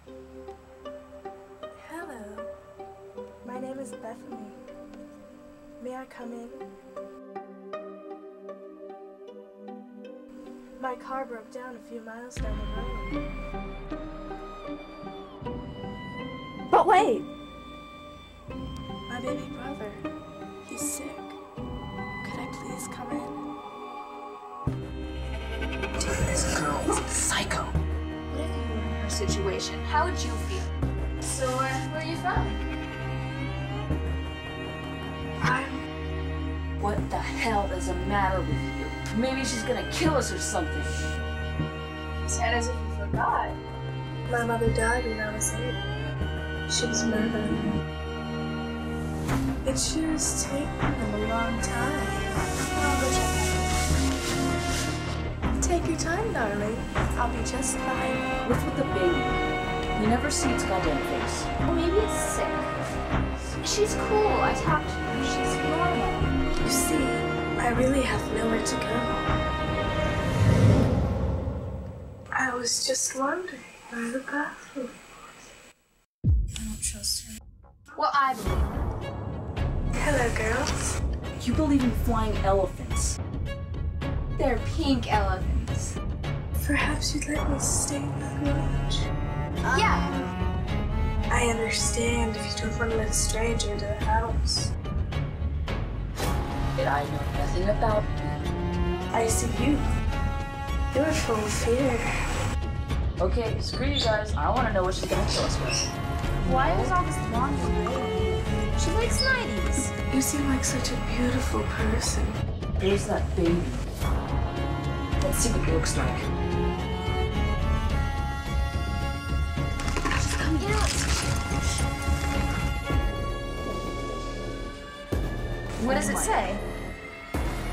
Hello. My name is Bethany. May I come in? My car broke down a few miles down the road. But wait! My baby brother. He's sick. Situation? How would you feel? So, uh, where are you from? I'm. What the hell is the matter with you? Maybe she's gonna kill us or something. Sound as if you forgot. My mother died when I was eight. She was murdered. It sure has taken them a long time, darling. I'll be just fine. What's with the baby? You never see its goddamn face. Well, maybe it's sick. She's cool. I talked to her. She's normal. You see, I really have nowhere to go. I was just wondering where the bathroom was. I don't trust her. Well, I believe. Hello, girls. You believe in flying elephants. They're pink elephants. Perhaps you'd let me stay in the much. Yeah. I understand if you don't want to let a stranger into the house. That I know nothing about you. I see you. You're full of fear. Okay, screw you guys. I wanna know what she's gonna kill us with. Why is all this laundry? She likes 90s. You seem like such a beautiful person. Where's that baby? Let's see what it looks like. What does it say?